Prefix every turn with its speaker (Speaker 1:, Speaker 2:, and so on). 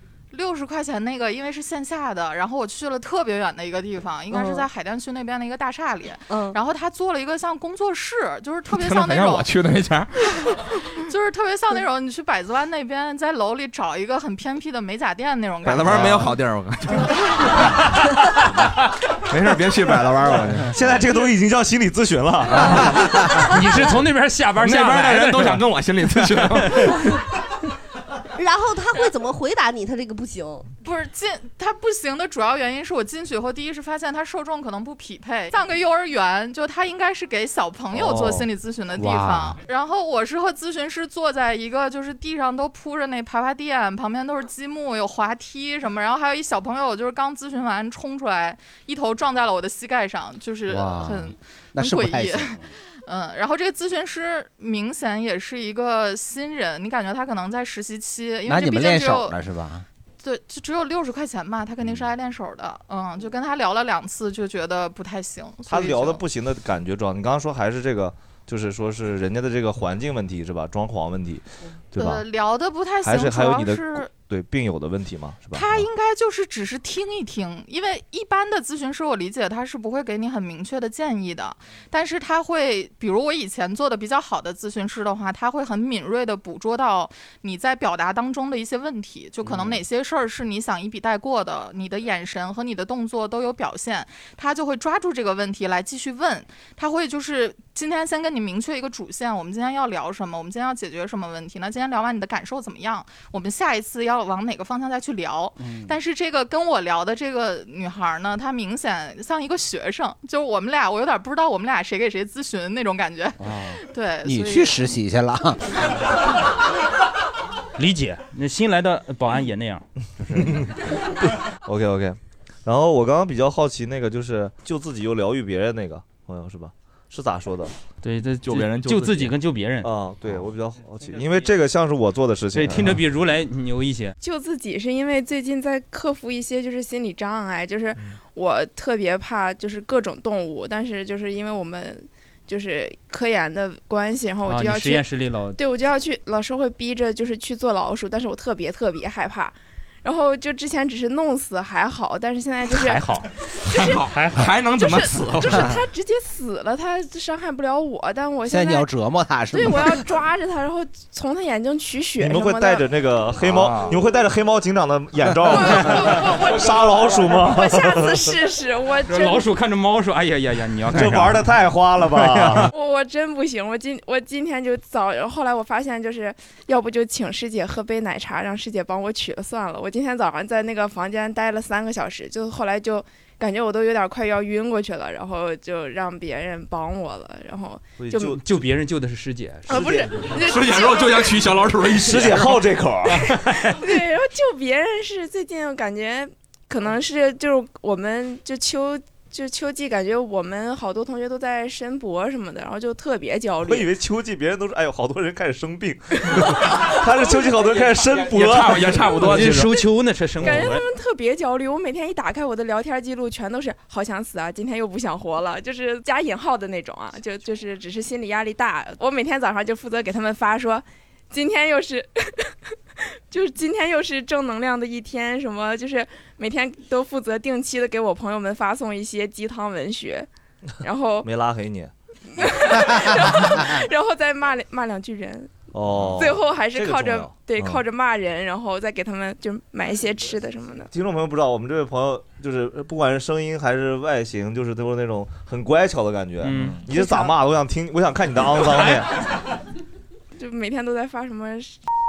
Speaker 1: 六十块钱那个，因为是线下的，然后我去了特别远的一个地方，应该是
Speaker 2: 嗯
Speaker 1: 在海淀区那边的一个大厦里。
Speaker 2: 嗯，
Speaker 1: 然后他做了一个像工作室，就是 特别
Speaker 3: 听着
Speaker 1: 像
Speaker 3: 很
Speaker 1: 那
Speaker 3: 像
Speaker 1: 种
Speaker 3: 我去的那 家。
Speaker 1: 就是特别像那种你去百子湾那边，在楼里找一个很偏僻的美甲店那种
Speaker 3: 百
Speaker 1: 感
Speaker 3: 乐
Speaker 1: 觉。
Speaker 3: 湾没有好地儿，我感 觉。没事，别去百乐湾了。
Speaker 4: 现在这个东西已经叫心理咨询了。
Speaker 3: 你是从那边
Speaker 5: 下
Speaker 3: 班
Speaker 5: 下
Speaker 3: 那边
Speaker 5: 来
Speaker 3: 的
Speaker 5: 的
Speaker 3: 人都想跟我心理咨询。
Speaker 2: 然后他会怎么回答你？他这个不行，
Speaker 1: 不是进它不行的主要原因是我进去以后，第一是发现它受众可能不匹配，像个幼儿园，就它应该是给小朋友
Speaker 6: 哦
Speaker 1: 做心理咨询的地方。
Speaker 2: 哦哇
Speaker 1: 然后我是和咨询师坐在一个就是地上都铺着那爬爬垫，旁边都是积木，有滑梯什么，然后还有一小朋友就是刚咨询完冲出来，一头撞在了我的膝盖上，就是
Speaker 6: 哇
Speaker 1: 很
Speaker 6: 那
Speaker 1: 很
Speaker 6: 是不
Speaker 1: 诡
Speaker 6: 太
Speaker 1: 异
Speaker 6: 行。
Speaker 1: 嗯，然后这个咨询师明显也是一个新人，你感觉他可能在实习期，因
Speaker 6: 拿
Speaker 1: 为这
Speaker 6: 你
Speaker 1: 毕
Speaker 6: 们
Speaker 1: 竟
Speaker 6: 练
Speaker 1: 只有
Speaker 6: 手了是吧？
Speaker 1: 对，就只有六十块钱嘛，他肯定是来练手的。嗯，就跟他聊了两次，就觉得不太行。
Speaker 4: 他
Speaker 1: 所以
Speaker 4: 聊的
Speaker 1: 就
Speaker 4: 不行的感觉主要，你刚刚说还是这个，就是说是人家的这个环境问题是吧？装潢问题，对吧
Speaker 1: 呃，？聊的不太行，
Speaker 4: 还是
Speaker 1: 主
Speaker 4: 还有
Speaker 1: 要
Speaker 4: 你的嗯
Speaker 1: 是
Speaker 4: 对病友的问题嘛，是吧？
Speaker 1: 他应该就是只是听一听，因为一般的咨询师我理解他是不会给你很明确的建议的，但是他会，比如我以前做的比较好的咨询师的话，他会很敏锐的捕捉到你在表达当中的一些问题，就
Speaker 4: 嗯
Speaker 1: 可能哪些事儿是你想一笔带过的，你的眼神和你的动作都有表现，他就会抓住这个问题来继续问，他会就是今天先跟你明确一个主线，我们今天要聊什么，我们今天要解决什么问题，那今天聊完你的感受怎么样，我们下一次要往哪个方向再去聊，
Speaker 7: 嗯
Speaker 1: 但是这个跟我聊的这个女孩呢，她明显像一个学生，就是我们俩，我有点不知道我们俩谁给谁咨询那种感觉。
Speaker 5: 哦
Speaker 8: 呃
Speaker 1: 对，
Speaker 6: 你
Speaker 1: 所以
Speaker 6: 去实习去了啊？
Speaker 5: 理解，那新来的保安也那样，
Speaker 4: OK OK，然后我刚刚比较好奇那个就是救自己又疗愈别人那个朋友是吧？是咋说的？
Speaker 5: 对，这
Speaker 4: 救别人
Speaker 5: 救
Speaker 4: 救自
Speaker 5: 自
Speaker 4: 己
Speaker 5: 己跟救别人
Speaker 4: 啊，对我比较好奇，因为这个像是我做的事情。啊
Speaker 5: 对，听着比如来牛一些。
Speaker 8: 救自己是因为最近在克服一些就是心理障碍，就是
Speaker 5: 嗯
Speaker 8: 我特别怕就是各种动物，但是就是因为我们就是科研的关系，然后我
Speaker 5: 啊，
Speaker 8: 就
Speaker 5: 你
Speaker 8: 要
Speaker 5: 实
Speaker 8: 去、
Speaker 5: 验室里老
Speaker 8: 对我就要去老师会逼着就是去做老鼠，但是我特别特别害怕。然后就之前只是弄死还好，但是现在就是
Speaker 3: 还好， 还好，还 还能怎么死？啊
Speaker 8: 就是 他直接死了，他伤害不了我，但我
Speaker 6: 现在你要折磨他是吗？
Speaker 8: 对，我要抓着他，然后从他眼睛取血
Speaker 4: 你
Speaker 8: 什么
Speaker 4: 们
Speaker 8: 的。
Speaker 4: 会戴着那个黑猫，
Speaker 5: 啊
Speaker 4: 你们会戴着黑猫警长的眼罩 吗？ 杀老鼠吗？
Speaker 8: 我下次试试，我
Speaker 5: 说
Speaker 8: 真
Speaker 5: 老鼠看着猫说：“哎呀呀呀，你要干
Speaker 4: 这玩的太花了
Speaker 5: 哎
Speaker 4: 吧？
Speaker 8: 我我真不行，我今我今天就早，后来我发现就是要不就请师姐喝杯奶茶，让师姐帮我取了算了。我今天早上在那个房间待了三个小时，就后来就感觉我都有点快要晕过去了，然后就让别人帮我了，然后就
Speaker 5: 救救别人救的是师姐，
Speaker 8: 啊不是
Speaker 3: 师姐肉就想取小老鼠的一
Speaker 4: 师姐好这口儿，
Speaker 8: 对，然后救别人是最近我感觉可能是就是我们就秋。就秋季，感觉我们好多同学都在申博什么的，然后就特别焦虑。
Speaker 4: 我以为秋季别人都是哎呦，好多人开始生病， 他是秋季好多人开始申博，
Speaker 5: 也差不也 差不 多，
Speaker 4: 其
Speaker 5: 这
Speaker 4: 实
Speaker 5: 收秋那是生活。
Speaker 8: 感觉他们特别焦虑。我每天一打开我的聊天记录，全都是“好想死啊，今天又不想活了”，就是加引号的那种啊，就就是只是心理压力大。我每天早上就负责给他们发说，今天又是， 就是今天又是正能量的一天，什么就是每天都负责定期的给我朋友们发送一些鸡汤 文学，然后
Speaker 4: 没拉黑你
Speaker 8: 然后再骂两骂两句人。
Speaker 4: 哦。
Speaker 8: 最后还
Speaker 4: 这
Speaker 8: 是
Speaker 4: 个
Speaker 8: 靠
Speaker 4: 重
Speaker 8: 着、
Speaker 4: 要
Speaker 8: 对
Speaker 4: 嗯
Speaker 8: 靠着骂人，然后再给他们就买一些吃的什么的。
Speaker 4: 听众朋友不知道，我们这位朋友就是呃不管是声音还是外形，就是都是那种很乖巧的感觉。
Speaker 5: 嗯
Speaker 4: 你是咋骂的？我想听，我想看你的肮 脏面。
Speaker 8: 就每天都在发什么。